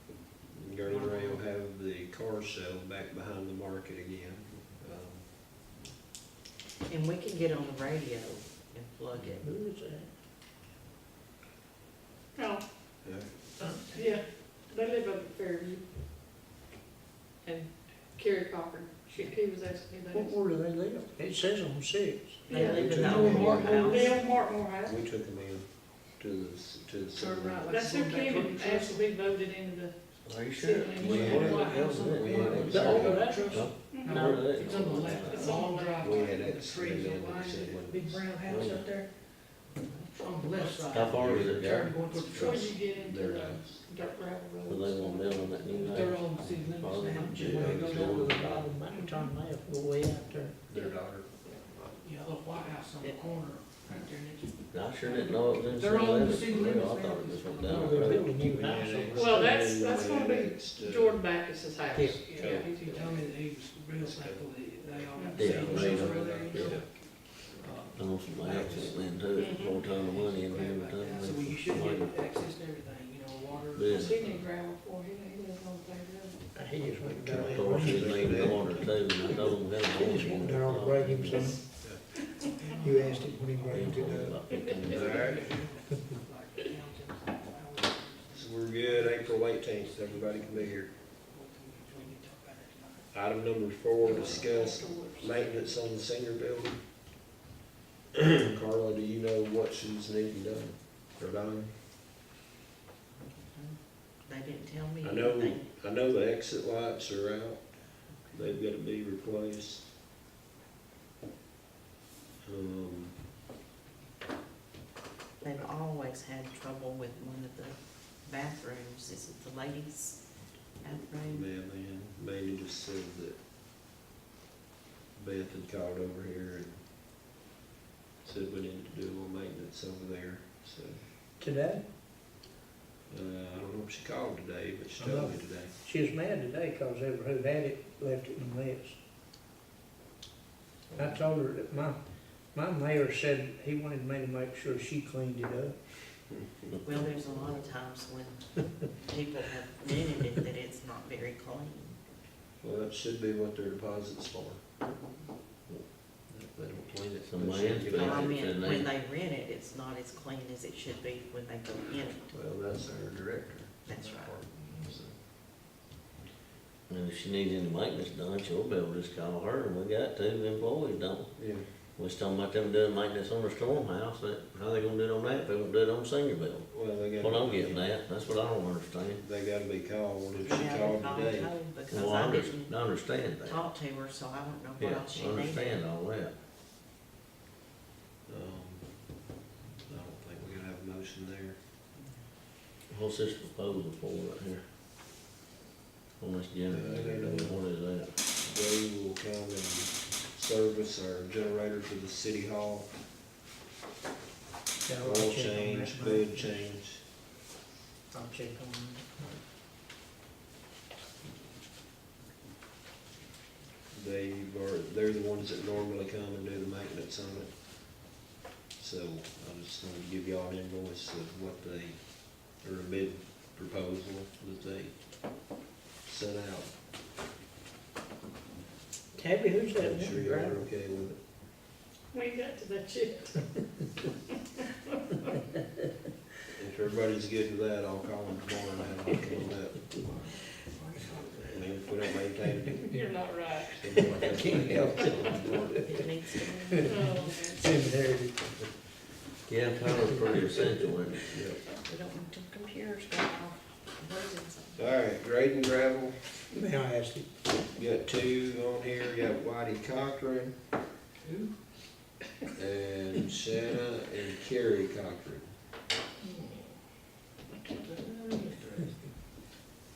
Gurney Ray will have the car sale back behind the market again. Um, And we can get on the radio and plug it. Who is that? No, yeah. yeah, they live up at Fairview. And Carrie Cochran, she, he was asking me What that. ward do they live? It says on six. They Yeah. live in They the live old in Moore the house. They own Martmore House. We took them in to the, s- to the. Turn right, like- city. That's who came and asked to be voted into the. Are you sure? sure? We had it. We had it. The old address? Huh? Mm-hmm. No. it's on the left, it's on the drive, We with had the it, and trees then and it lines, said that what- big brown house up there. It's on the left side. How far is it, Turn Gary? going toward the Before truck. you get into Their the house. dirt gravel roads. But they won't build on that new house. They're on the city limits now, Well, just When where they it go goes down over to the the bottom. bottom, I can turn left, go way out there. Their daughter. Yeah, the white house on the corner, right there, and it's I sure didn't know it was in They're city all in the limits. city Well, limits I thought now. it just went No, down the they're road. building new house over there. Well, that's- that's We gonna be annexed, uh, Jordan Backus's house. Yeah, Yeah. he's He told me that he was real thankful that they all got Yeah, to see him they over know. there, you know? Uh, Done some accident then too, Mm-hmm. whole ton of money in here, but So well, you should get access to everything, you know, water. Yeah. Cause he didn't gravel for, he, he lives on the playground. He just went down Of there. course, his He name Warner too, and I told him that just went down and bragged himself. You asked him when he bragged it up. Alright, so we're good, April eighteenth, everybody can be here. Item number four, discuss maintenance on the senior building. Carla, do you know what she's needing done, or done? They didn't tell me I know, anything. I know the exit lights are out, they've gotta be replaced. Um, They've always had trouble with one of the bathrooms. Is it the ladies' bathroom? man, man, Mandy just said that Beth had called over here and said we needed to do a little maintenance over there, so, Today, uh, I don't know if she called today, but she I know. told me today. she was mad today because ever who had it left it in the mess. I told her that my, my mayor said he wanted me to make sure she cleaned it up. Well, there's a lot of times when people have rented it that it's not very clean. Well, that should be what their deposit's for. If They don't clean it. Some they should get landfill. Or I it. mean, when they rent it, it's not as clean as it should be when they go in it. Well, that's our director. That's right. So, And if she needs any maintenance done, she'll be able to just call her, and we got two employees, don't we? Yeah, We was talking about them doing maintenance on the storm house, that, how they gonna do it on that, if they won't do it on senior building? well, they gotta. What I'm getting at, that's what I don't understand. They gotta be called, if she Yeah, called I'll today, tell Because Well, I I under- didn't I understand that. talk to her, so I don't know what Yeah, else I she needed. understand all that. um, I don't think we're gonna have a motion there. What's this proposal for right here? On this generator, what is that? They will come and service our generator to the city hall, Oh, Yeah, I'll oil check on change, that. bed change. I'll check on that. They are, they're the ones that normally come and do the maintenance on it. So I just want to give y'all an invoice of what they, or a bid proposal that they sent out. Tabby, who's that? I'm sure y'all are okay with it. We ain't got to that yet. If everybody's good with that, I'll call them tomorrow and have them come up. I mean, if we don't maintain You're not right. it. I can't help it. It needs to be. Oh, No. Inherited. Yeah, power's pretty essential, isn't it? Yep. We don't want them computers going off. buzzing something. All right, grading gravel. May I ask you, You got two on here, you got Whitey Cochran Who? and Shanna and Kerry Cochran.